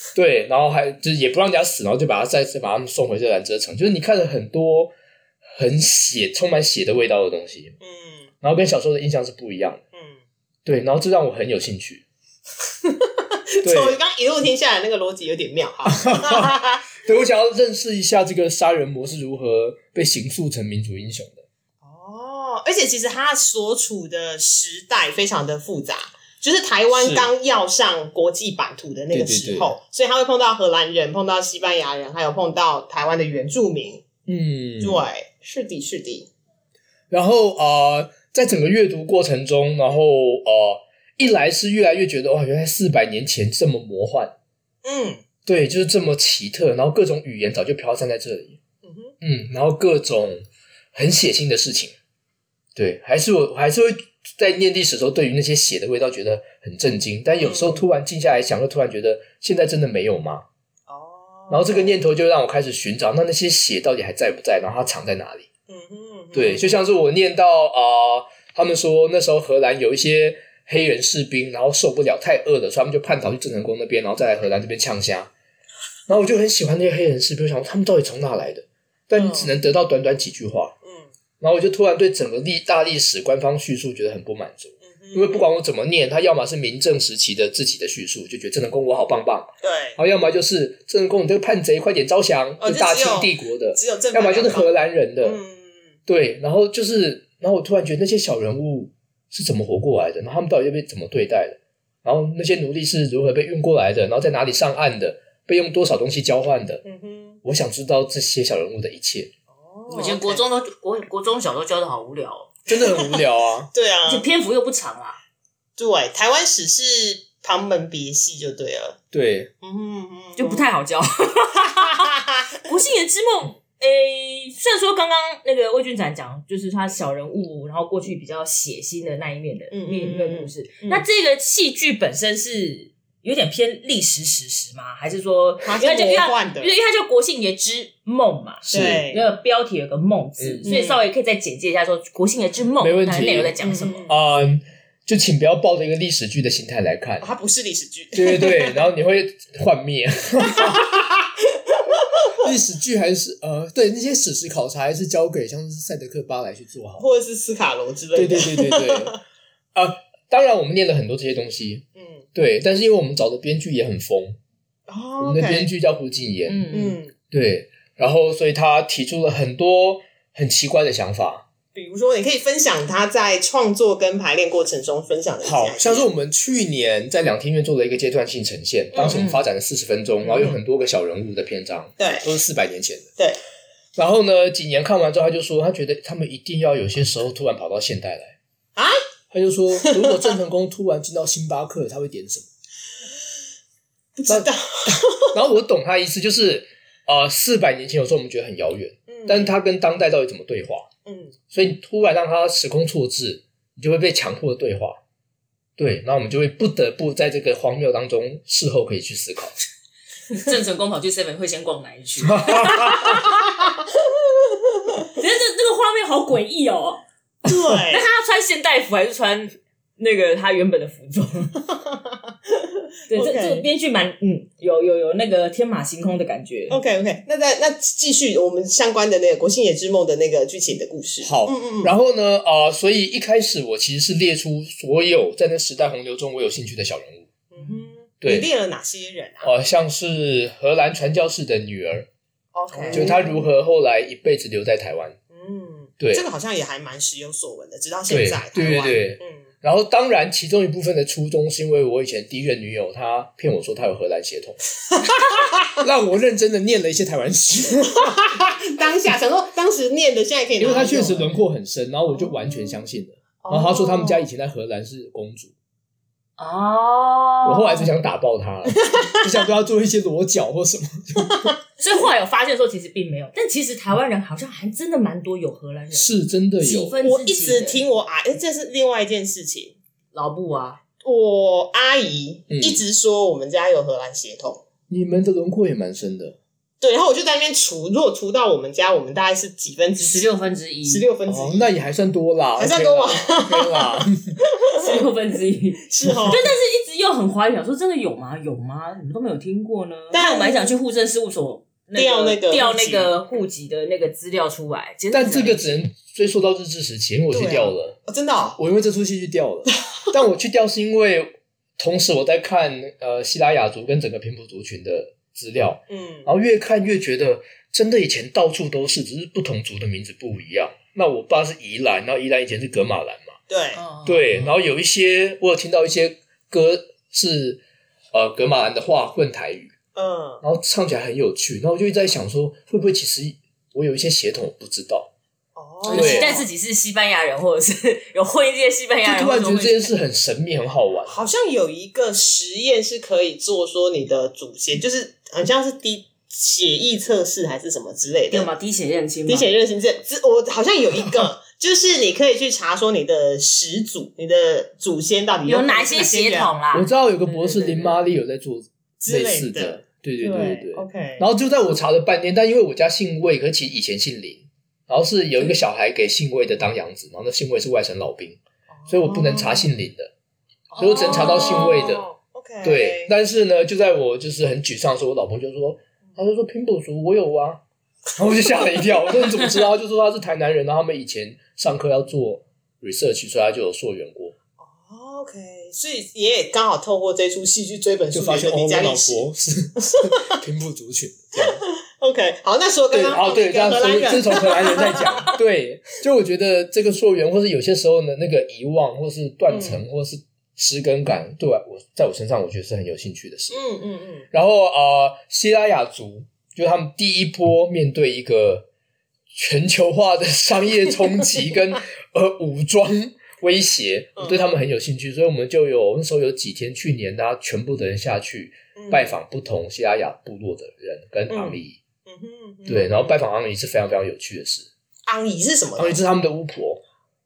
对，然后还就是也不让人家死，然后就把他再次把他们送回这兰遮城，就是你看了很多很血、充满血的味道的东西，嗯然后跟小时候的印象是不一样的。嗯，对，然后这让我很有兴趣。 对所以我刚一路听下来，那个逻辑有点妙哈。对我想要认识一下这个杀人魔是如何被形塑成民族英雄的。哦，而且其实他所处的时代非常的复杂，就是台湾是刚要上国际版图的那个对对时候，所以他会碰到荷兰人，碰到西班牙人，还有碰到台湾的原住民。嗯对，是的，是的，然后呃，在整个阅读过程中，然后呃，一来是越来越觉得哇，原来四百年前这么魔幻，嗯对，就是这么奇特，然后各种语言早就飘散在这里，嗯哼，嗯，然后各种很血腥的事情，对，还是我还是会在念历史的时候，对于那些血的味道觉得很震惊，但有时候嗯突然静下来想，又突然觉得现在真的没有吗？哦，然后这个，念头就让我开始寻找，那那些血到底还在不在？然后它藏在哪里？嗯哼，嗯哼对，就像是我念到啊、呃他们说那时候荷兰有一些黑人士兵，然后受不了太饿了，所以他们就叛逃去郑成功那边，然后再来荷兰这边呛虾。然后我就很喜欢那些黑人士兵，我想他们到底从哪来的？但你只能得到短短几句话。嗯然后我就突然对整个历大历史官方叙述觉得很不满足，嗯哼，因为不管我怎么念，他要么是明正时期的自己的叙述，就觉得郑成功我好棒棒，对然，后要么就是郑成功你这个叛贼快点招降，哦就大就只清有帝国的，只有正要反么两方，就是荷兰人的，嗯，对，然后就是，然后我突然觉得那些小人物是怎么活过来的，然后他们到底又被怎么对待的，然后那些奴隶是如何被运过来的，然后在哪里上岸的，被用多少东西交换的，嗯哼，我想知道这些小人物的一切，哦。我以前国，中都国国中小时候教的好无聊哦，真的很无聊啊对啊而，且篇幅又不长啊，对，台湾史是旁门别系就对了， 对，嗯哼嗯哼，就不太好教。 国姓爷之梦，诶、虽然说刚刚那个魏俊展讲，就是他小人物，然后过去比较血腥的那一面的嗯嗯那一面故事。嗯那这个戏剧本身是有点偏历史史实吗？还是说，它是因为它就因为魔它幻的因为它叫国姓爷之梦嘛，是对那个标题有个梦字，嗯所以稍微可以再简介一下说国姓爷之梦，没问题它的内容在讲什么？嗯嗯，就请不要抱着一个历史剧的心态来看 哦，它不是历史剧，对对对，然后你会幻灭。 历史剧还是呃，对那些史实考察还是交给像是塞德克巴莱去做好。或者是斯卡罗之类对的，对对对对，啊，当然我们念了很多这些东西，嗯，对，但是因为我们找的编剧也很疯，哦我们的编，OK，剧叫胡敬言，嗯，嗯，对，然后所以他提出了很多很奇怪的想法，比如说你可以分享他在创作跟排练过程中分享的一些好 idea 像是我们去年在两厅院做了一个阶段性呈现，当时我们发展了四十分钟，然后有很多个小人物的篇章，对都是四百年前的。对，然后呢，景言看完之后，他就说，他觉得他们一定要有些时候突然跑到现代来啊。他就说，如果郑成功突然进到星巴克，他会点什么？不知道，然后我懂他意思，就是呃，四百年前有时候我们觉得很遥远，嗯 但是他跟当代到底怎么对话？嗯所以你突然让他时空错置，你就会被强迫对话。对，然后我们就会不得不在这个荒谬当中，事后可以去思考。郑成功跑去 seven 会先逛哪一 区？可是这这个画面好诡异哦！那对哎 他，要穿现代服还是穿那个他原本的服 装？对，这 OK 这个编剧蛮嗯，有有有那个天马行空的感觉。哦 OK OK，那再那继续我们相关的那个《国庆野之梦》的那个剧情的故事。好嗯嗯嗯，然后呢，呃，所以一开始我其实是列出所有在那时代洪流中我有兴趣的小人物，嗯哼对你练了哪些人啊呃，像是荷兰传教士的女儿， ？OK，就她如何后来一辈子留在台湾，嗯对这，个好像也还蛮时有所闻的，直到现对在。，对对台湾对。嗯，然后，当然，其中一部分的初衷是因为我以前第一任女友她骗我说她有荷 兰血统，让我认真的念了一些台 湾史，当下想说，当时念的，现在可以拿来因用为了，她确实轮廓很深，然后我就完全相信了。哦。然后她说他们家以前在荷兰是公主，哦，我后来就想打爆她了， 就想对她做一些裸脚或什么。所以后来有发现说，其实并没有。但其实台湾人好像还真的蛮多有荷兰人，是真的几有，分之我几一直的听我阿，哎，这是另外一件事情。老布啊，我阿姨嗯一直说我们家有荷兰血统，你们的轮廓也蛮深的。对，然后我就在那边除，如果除到我们家，我们大概是几分之十六分之一，十六分之哦，一，那也还算多啦，还算多啊吗吗 ？OK 啦，十六分之一。是 哦。但是一直又很怀疑，想说真的有吗？有吗？你们都没有听过呢。但但我们还想去户政事务所那调那个个调户那籍个户籍的那个资料出来，其实但这个只能追溯到日治时期，因为我去对啊掉了。哦真的哦，我因为这出戏去掉了，但我去掉是因为同时我在看呃希拉雅族跟整个平埔族群的资料，嗯，然后越看越觉得真的以前到处都是，只是不同族的名字不一样。那我爸是宜兰，然后宜兰以前是格马兰嘛，对，哦对，然后有一些我有听到一些歌是呃格马兰的话混台语，嗯，然后唱起来很有趣，然后我就一直在想说会不会其实我有一些血统我不知道，哦，尤其对但自己是西班牙人，或者是有混一些西班就牙人，突然觉或者得是这件事很神秘，很好玩。好像有一个实验是可以做，说你的祖先就是好像是滴血液测试还是什么之类对的，吗？滴血认亲嘛，滴血认识这这我好像有一个，就是你可以去查说你的始祖、你的祖先到底有哪哪些血人统啦我？知道有个博士对对对林玛丽有在做类似之类的，对对对对。 ，OK，然后就在我查了半天，但因为我家姓魏，可是其实以前姓林，然后是有一个小孩给姓魏的当养子，然后那姓魏是外省老兵，所以我不能查姓林的，所以我只能查到姓魏的。哦 OK，对，但是呢，就在我就是很沮丧的时候，我老婆就说，她就说平埔族我有啊，然后我就吓了一跳，我说你怎么知道？她就说她是台南人，然后他们以前上课要做 research，所以她就有溯源过，哦 OK，所以也刚好透过这出戏去追本就溯发源现的哦，你我家老历史。婆是 平埔族群。 OK，好，那时候刚对，刚哦，放对，一这样个荷兰说是人，从荷兰人在讲，对， 就我觉得这个溯源，或是有些时候呢，那个遗忘，或是断层，嗯或是失根感，对我我在我身上，我觉得是很有兴趣的事。嗯嗯嗯，然后呃，希拉雅族就是他们第一波面对一个全球化的商业 冲击跟呃武装威胁，嗯我对他们很有兴趣，所以我们就有那时候有几天，去年大家全部的人下去嗯拜，访不同希拉雅部落的人跟昂里。嗯哼嗯哼对，然后拜访昂姨是非常非常有趣的事。昂姨是什么呢？昂姨是他们的巫婆，